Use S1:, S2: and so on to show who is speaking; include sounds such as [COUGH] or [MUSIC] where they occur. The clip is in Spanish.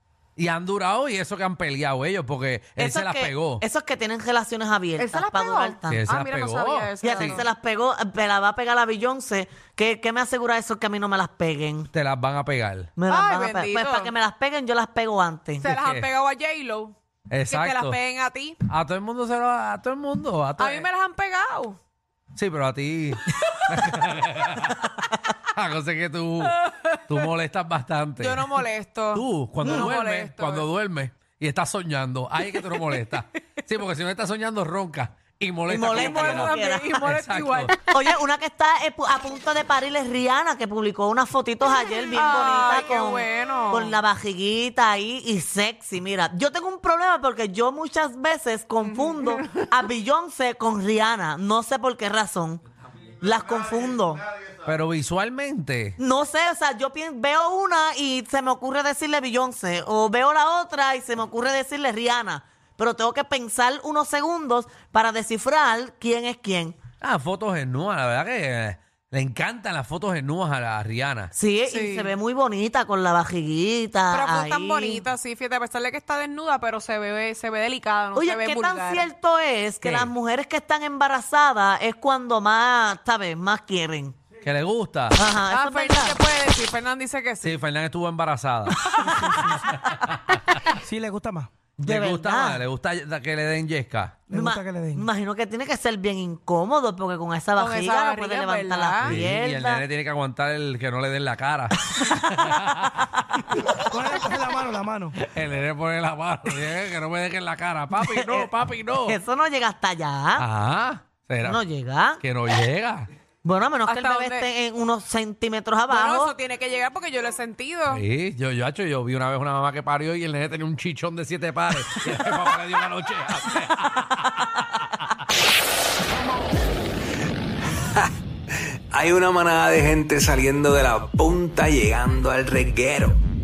S1: han durado y eso que han peleado ellos, porque él
S2: Esos
S1: se las
S2: que-
S1: pegó.
S2: Esos que tienen relaciones abiertas.
S3: ¿Él se las
S2: para
S3: pegó?
S2: durar tanto.
S1: Que él se
S3: ah,
S1: las
S3: mira, no
S1: pegó.
S3: sabía eso.
S2: Y así
S3: Sí.
S2: se las pegó, me la va a pegar la Beyoncé. ¿Qué, qué me asegura eso que a mí no me las peguen?
S1: Te las van a pegar.
S2: Me las
S3: Ay,
S2: van a pegar.
S3: bendito.
S2: Pues para que me las peguen, yo las pego antes.
S3: Se las han pegado a J-Lo. Que te las
S1: Exacto. Pues
S3: peguen a ti.
S1: A todo el mundo se lo a todo el mundo. A, todo-
S3: A mí me las han pegado.
S1: Sí, pero a
S3: [LAUGHS]
S1: ti. La cosa es que tú, tú molestas bastante.
S3: Yo no molesto. [LAUGHS]
S1: Tú, cuando
S3: Yo no
S1: duermes,
S3: molesto.
S1: cuando duermes y estás soñando, ahí es que tú no molestas. Sí, porque si no estás soñando, ronca. Y molesta.
S2: Y molesta
S1: como
S2: como
S1: quiera.
S3: quiera. Y molesta igual.
S1: Exacto.
S2: Oye, una que está eh, pu- a punto de parir es Rihanna, que publicó unas fotitos ayer bien
S3: Ay,
S2: bonitas
S3: qué
S2: con,
S3: bueno.
S2: con la bajiguita ahí y sexy. Mira, yo tengo un problema porque yo muchas veces confundo a Beyoncé con Rihanna. No sé por qué razón. Las confundo.
S1: Pero visualmente.
S2: No sé, o sea, yo pien- veo una y se me ocurre decirle Beyoncé, o veo la otra y se me ocurre decirle Rihanna, pero tengo que pensar unos segundos para descifrar quién es quién.
S1: Ah, fotos desnudas. La verdad que eh, le encantan las fotos desnudas a la Rihanna.
S2: Sí,
S3: Sí.
S2: y se ve muy bonita con la bajiguita.
S3: Pero fue tan
S2: ahí.
S3: bonita, sí, fíjate, a pesar de que está desnuda, pero se ve, se ve delicada, no
S2: Oye,
S3: se ve
S2: ¿qué
S3: vulgar.
S2: tan cierto es que
S1: ¿Qué?
S2: las mujeres que están embarazadas es cuando más, ¿sabes? Más quieren.
S1: Que le gusta.
S2: Ajá,
S3: Ah,
S2: eso es
S3: Fernán, ¿qué
S2: verdad.
S3: puede decir? Fernán dice que sí.
S1: Sí, Fernán estuvo
S3: [LAUGHS]
S1: embarazada.
S4: Sí, le gusta más.
S1: le
S2: De
S1: gusta
S2: verdad.
S1: más, le gusta que le den yesca.
S4: Le
S2: Ma-
S4: gusta que le den.
S2: Imagino que tiene que ser bien incómodo porque con esa
S3: Con esa
S2: vajiga no puede
S3: barriga,
S2: levantar
S3: ¿verdad?
S2: las
S1: Sí, y
S2: piernas.
S1: el nene tiene que aguantar el que no le den la cara. [LAUGHS]
S4: Coge coge la mano, la mano.
S1: el nene pone la mano, ¿eh? que no me dejen la cara. Papi, no, papi, no.
S2: Eso no llega hasta allá.
S1: Ajá. Será
S2: No llega.
S1: Ah, que no llega.
S2: Bueno, a menos que el
S3: ¿Hasta
S2: bebé
S3: dónde?
S2: esté en unos centímetros
S3: Bueno,
S2: abajo.
S3: eso tiene que llegar porque yo lo he sentido.
S1: Sí, yo, yo, hacho, yo vi una vez una mamá que parió y el nene tenía un chichón de siete pares. [LAUGHS] y el papá le dio la noche.
S5: Hay una manada de gente saliendo de la punta llegando al reguero.